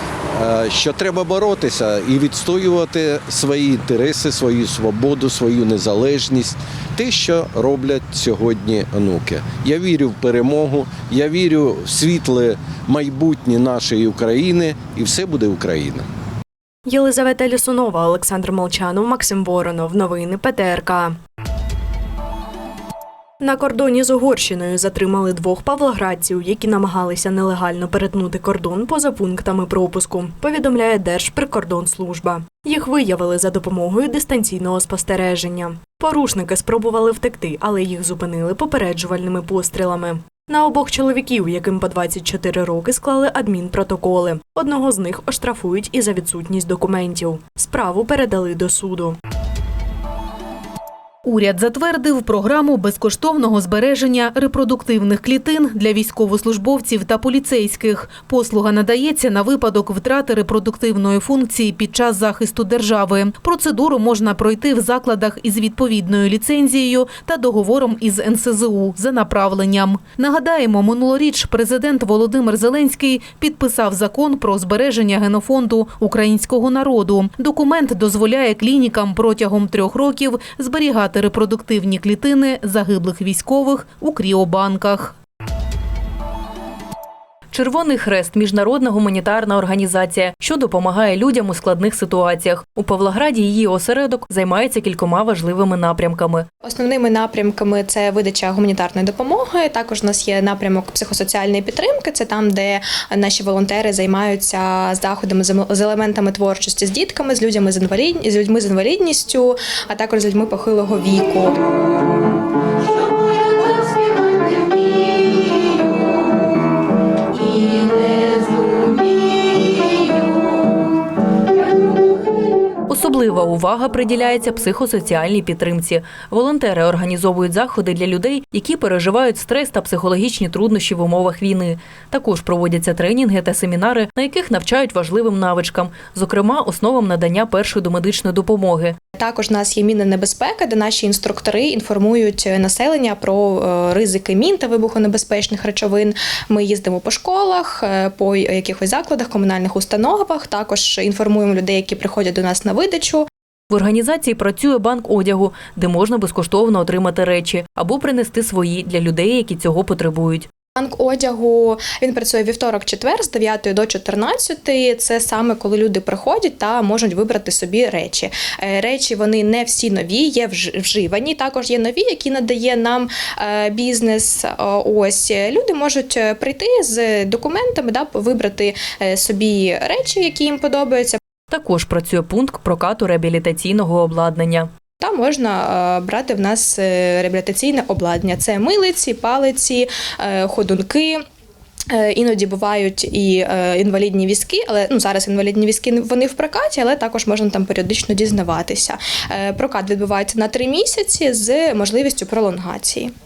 е, що треба боротися і відстоювати свої інтереси, свою свободу, свою незалежність, те, що роблять сьогодні онуки. Я вірю в перемогу, я вірю в світле майбутнє нашої України, і все буде Україна. Єлизавета Лісунова, Олександр Молчанов, Максим Воронов. Новини ПТРК. На кордоні з Угорщиною затримали двох павлоградців, які намагалися нелегально перетнути кордон поза пунктами пропуску. Повідомляє Держприкордонслужба. Їх виявили за допомогою дистанційного спостереження. Порушники спробували втекти, але їх зупинили попереджувальними пострілами. На обох чоловіків, яким по 24 роки склали адмінпротоколи. Одного з них оштрафують і за відсутність документів. Справу передали до суду. Уряд затвердив програму безкоштовного збереження репродуктивних клітин для військовослужбовців та поліцейських. Послуга надається на випадок втрати репродуктивної функції під час захисту держави. Процедуру можна пройти в закладах із відповідною ліцензією та договором із НСЗУ за направленням. Нагадаємо, минулоріч президент Володимир Зеленський підписав закон про збереження генофонду українського народу. Документ дозволяє клінікам протягом трьох років зберігати репродуктивні клітини загиблих військових у кріобанках. Червоний хрест міжнародна гуманітарна організація, що допомагає людям у складних ситуаціях. У Павлограді її осередок займається кількома важливими напрямками. Основними напрямками це видача гуманітарної допомоги. Також у нас є напрямок психосоціальної підтримки. Це там, де наші волонтери займаються заходами з елементами творчості з дітками, з людьми з інвалід... з людьми з інвалідністю, а також з людьми похилого віку. Особлива увага приділяється психосоціальній підтримці. Волонтери організовують заходи для людей, які переживають стрес та психологічні труднощі в умовах війни. Також проводяться тренінги та семінари, на яких навчають важливим навичкам, зокрема основам надання першої домедичної допомоги. Також у нас є мінна небезпека, де наші інструктори інформують населення про е, ризики мін та вибухонебезпечних речовин. Ми їздимо по школах, е, по якихось закладах, комунальних установах. Також інформуємо людей, які приходять до нас на видачу. В організації працює банк одягу, де можна безкоштовно отримати речі або принести свої для людей, які цього потребують. Банк одягу він працює вівторок-четвер з 9 до 14. Це саме коли люди приходять та можуть вибрати собі речі. Е, Речі вони не всі нові, є вж- вживані. Також є нові, які надає нам е, бізнес. Е, Ось люди можуть прийти з документами, да, вибрати собі речі, які їм подобаються. Також працює пункт прокату реабілітаційного обладнання. Там можна е, брати в нас е, реабілітаційне обладнання. Це милиці, палиці, е, ходунки. Іноді бувають і інвалідні візки, але ну зараз інвалідні візки вони в прокаті, але також можна там періодично дізнаватися. Прокат відбувається на три місяці з можливістю пролонгації.